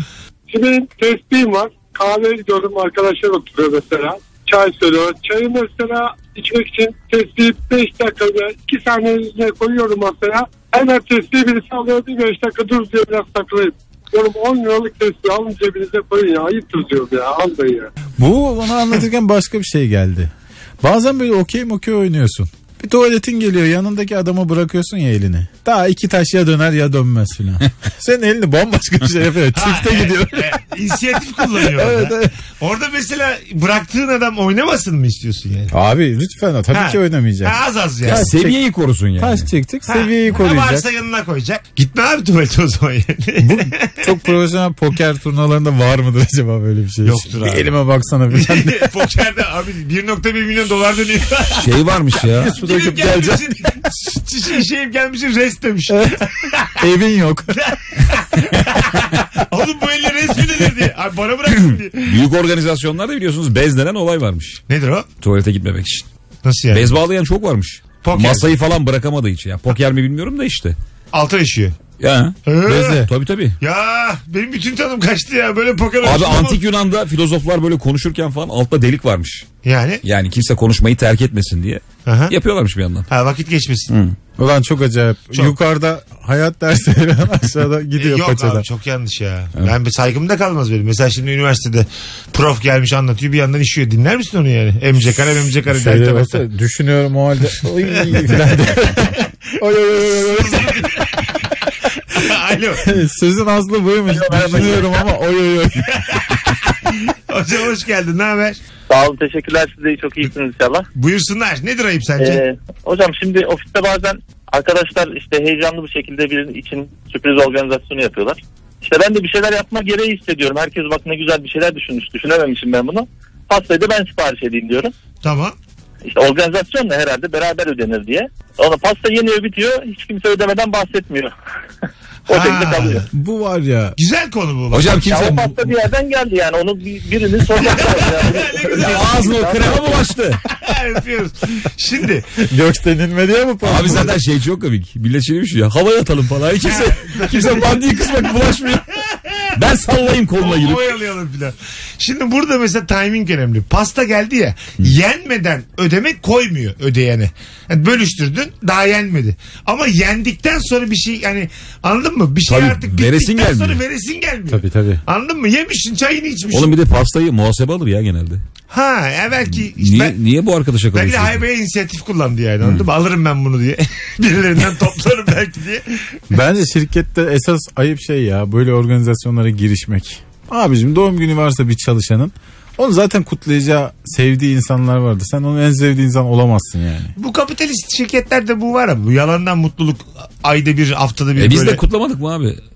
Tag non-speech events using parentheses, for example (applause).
Şimdi tesbihim var. Kahve gidiyorum arkadaşlar oturuyor mesela. Çay söylüyor. Çayı mesela içmek için tesbih 5 dakikada 2 saniye üzerine koyuyorum masaya. Hemen tesbih birisi alıyor bir 5 dakika dur diyor biraz takılayım. Diyorum 10 liralık tesbih alın cebinize koyun ya. Ayıptır diyorum ya. Almayın ya. Bu onu anlatırken başka bir şey geldi. Bazen böyle okey mokey oynuyorsun. Bir tuvaletin geliyor yanındaki adama bırakıyorsun ya elini. Daha iki taş ya döner ya dönmez (laughs) filan. Senin elini bambaşka bir şey yapıyor. Çifte gidiyor. İnisiyatif e, kullanıyor (laughs) orada. Orada mesela bıraktığın adam oynamasın mı istiyorsun yani? Abi lütfen tabii Ha. ki oynamayacak. Ha, az az yani. Ya seviyeyi korusun yani. Taş çektik Ha, seviyeyi Ha koruyacak. varsa yanına koyacak. Gitme abi tuvalete o zaman yani. (laughs) Çok profesyonel poker turnuvalarında var mıdır acaba böyle bir şey? Yoktur abi. Bir elime baksana bir (laughs) tane. Pokerde abi 1.1 milyon dolar (laughs) dönüyor. Şey varmış ya. Su Gidip döküp geleceğim. gelmişsin. (laughs) Şişe şeyim gelmişsin rest demiş. Evin yok. (laughs) Oğlum bu elle rest mi denir diye. Abi bana bıraksın diye. (clears throat) Büyük organizasyonlarda biliyorsunuz bez denen olay varmış. Nedir o? Tuvalete gitmemek için. Nasıl yani? Bez bağlayan çok varmış. Poker. Masayı falan bırakamadığı için. Ya, poker mi bilmiyorum da işte. Alta yaşıyor. Ya. Bezle. Tabii tabii. Ya benim bütün tadım kaçtı ya. Böyle poker Abi oynaşmam antik Yunan'da filozoflar böyle konuşurken falan altta delik varmış. Yani. Yani kimse konuşmayı terk etmesin diye. Aha. Yapıyorlarmış bir yandan. Ha, vakit geçmesin. Ulan çok acayip. Çok. E, Yukarıda hayat (laughs) dersleriyle aşağıda gidiyor Yok paçadan. abi çok yanlış ya. Ben bir saygım da kalmaz benim. Mesela şimdi üniversitede prof gelmiş anlatıyor bir yandan işiyor. Dinler misin onu yani? Emce kare memce kare der Şeyler tabakta. Şey, olsa düşünüyorum o halde. Oy, (laughs) falan diye. Oy, oy, oy, oy, (laughs) Alo. oy. (laughs) Sözün aslı buymuş. düşünüyorum ama oy oy oy. (laughs) Hocam hoş geldin. Ne haber? Sağ olun teşekkürler size çok iyisiniz inşallah. Buyursunlar. Nedir ayıp sence? Ee, hocam şimdi ofiste bazen arkadaşlar işte heyecanlı bir şekilde birinin için sürpriz organizasyonu yapıyorlar. İşte ben de bir şeyler yapma gereği hissediyorum. Herkes bak ne güzel bir şeyler düşünmüş. Düşünememişim ben bunu. Pastayı da ben sipariş edeyim diyorum. Tamam. İşte organizasyonla herhalde beraber ödenir diye. Ona pasta yeniyor bitiyor. Hiç kimse ödemeden bahsetmiyor. (laughs) o Ha. şekilde kalıyor. Bu var ya. Güzel konu bu. Hocam Ya kimse o pasta bir yerden geldi yani. Onu bir- (laughs) birinin sormak lazım. Yani. ağzına o krema bulaştı. (laughs) Öpüyoruz. Şimdi Gökten inme diye mi? Abi zaten şey çok komik. Millet şey demiş ya havaya atalım falan. Kimse, kimse maddi kısmak bulaşmıyor. Ben sallayayım koluna girip. oyalayalım filan. Şimdi burada mesela timing önemli. Pasta geldi ya yenmeden ödemek koymuyor ödeyene. Yani bölüştürdün daha yenmedi. Ama yendikten sonra bir şey yani anladın mı? Bir şey Tabii, artık veresin bittikten sonra gelmiyor. veresin gelmiyor. Tabii tabii. Anladın mı? Yemişsin çayını içmişsin. Oğlum bir de pastayı muhasebe alır ya genelde. Ha ya belki işte Niye, şey ben, niye bu arkadaşa E, belki de konuşuyorsun? haybeye inisiyatif kullandı yani Hmm. anladın mı? Alırım ben bunu diye. (laughs) Birilerinden toplarım belki diye. Bence şirkette esas ayıp şey ya böyle organizasyonlara girişmek. Abicim doğum günü varsa bir çalışanın onu zaten kutlayacağı sevdiği insanlar vardır. Sen onun en sevdiği insan olamazsın yani. Bu kapitalist şirketlerde bu var ama bu yalandan mutluluk ayda bir haftada bir E biz böyle. de (laughs) kutlamadık mı abi?